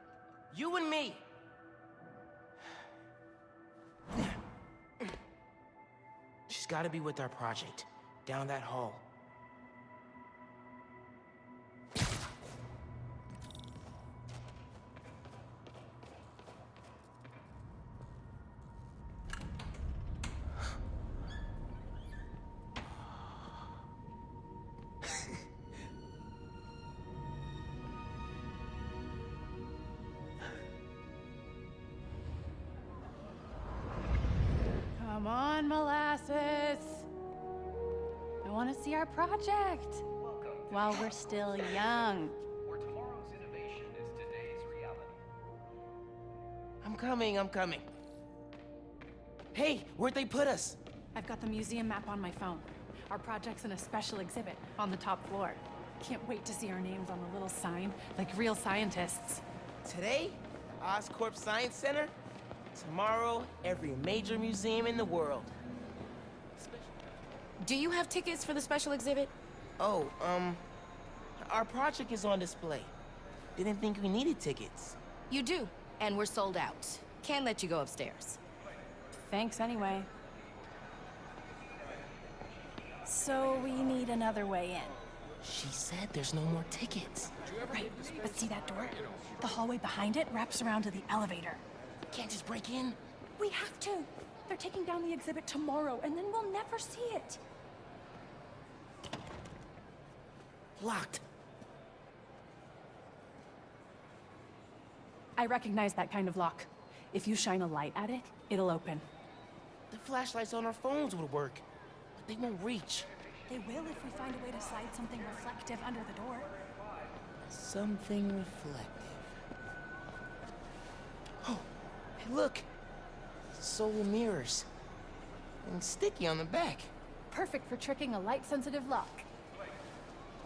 You and me. She's gotta be with our project. Down that hall. See our project. While we're still young. Where tomorrow's innovation is I'm coming, I'm coming. Hey, where'd they put us? I've got the museum map on my phone. Our project's in a special exhibit on the top floor. Can't wait to see our names on the little sign, like real scientists. Today, Oscorp Science Center. Tomorrow, every major museum in the world. Do you have tickets for the special exhibit? Oh, um, our project is on display. Didn't think we needed tickets. You do, and we're sold out. Can't let you go upstairs. Thanks anyway. So we need another way in. She said there's no more tickets. Right, but see that door? The hallway behind it wraps around to the elevator. Can't just break in. We have to. They're taking down the exhibit tomorrow, and then we'll never see it. Locked. I recognize that kind of lock. If you shine a light at it, it'll open. The flashlights on our phones would work, but they won't reach. They will if we find a way to slide something reflective under the door. Something reflective. Oh, hey, look! Solar mirrors. And sticky on the back. Perfect for tricking a light-sensitive lock.